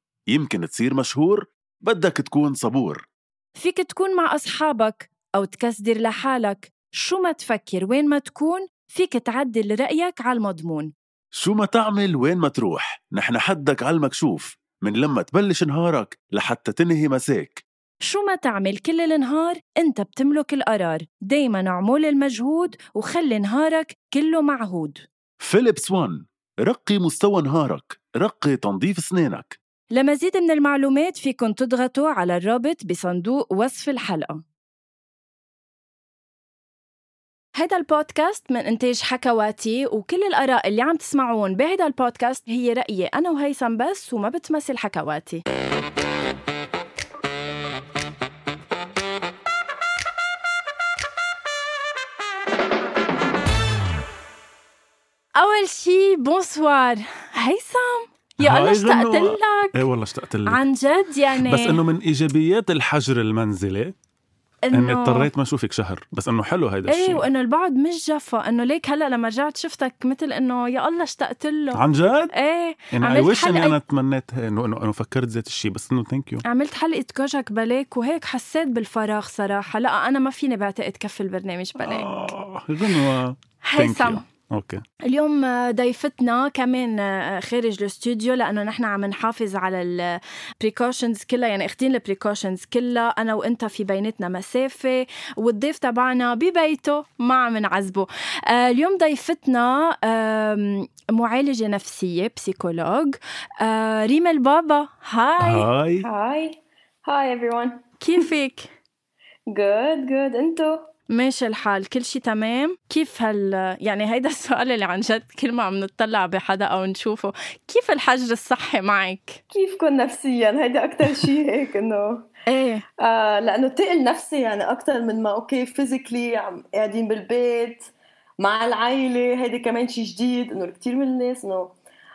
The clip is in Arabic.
يمكن تصير مشهور بدك تكون صبور. فيك تكون مع أصحابك أو تكسدر لحالك. شو ما تفكر وين ما تكون فيك تعدل رأيك على المضمون. شو ما تعمل وين ما تروح نحن حدك على المكشوف. من لما تبلش نهارك لحتى تنهي مساك. شو ما تعمل كل النهار أنت بتملك القرار. دايما اعمل المجهود وخلي نهارك كله معهود. فيليبس 1 رقي مستوى نهارك رقي تنظيف أسنانك. لمزيد من المعلومات فيكن تضغطوا على الرابط بصندوق وصف الحلقة. هيدا البودكاست من إنتاج حكواتي وكل الآراء اللي عم تسمعون بهيدا البودكاست هي رأيي أنا وهيثم بس وما بتمثل حكواتي. أول شي بونسوار هيثم يا الله اشتقت. لك إيه والله اشتقت لك عن جد يعني بس إنه من إيجابيات الحجر المنزلي. اني اضطريت ما أشوفك شهر بس إنه حلو هيدا إيه الشيء وإنه البعد مش جفا. إنه ليك هلأ لما رجعت شفتك مثل إنه يا الله اشتقت له. عن جد؟ إيه يعني اي عملت ويش اني حلقة- أنا تمنيت انه انه إنه فكرت ذات الشيء بس إنه ثانك يو عملت حلقة كوجك بلاك وهيك حسيت بالفراغ صراحة. لأ أنا ما فيني بعتقد كفي البرنامج بلاك آه غنوة هيثم أوكي اليوم ضيفتنا كمان خارج الاستوديو لأنه نحن عم نحافظ على البريكوشنز كلها يعني اخذين البريكوشنز كلها أنا وأنت في بيناتنا مسافة والضيف تبعنا ببيته ما عم نعذبه آه، اليوم ضيفتنا معالجة نفسية بسيكولوج آه، ريما البابا هاي هاي Hi. Hi everyone. كيفك Good, good. أنتو؟ ماشي الحال كل شيء تمام كيف هال يعني هيدا السؤال اللي عن جد كل ما عم نطلع بحدا أو نشوفه كيف الحجر الصحي معك كيفكن نفسيا؟ هيدا أكتر شيء هيك إنه إيه آه لأنه تقل نفسي يعني أكتر من ما أوكي فيزيكلي عم قاعدين بالبيت مع العائلة هيدا كمان شيء جديد إنه كتير من الناس إنه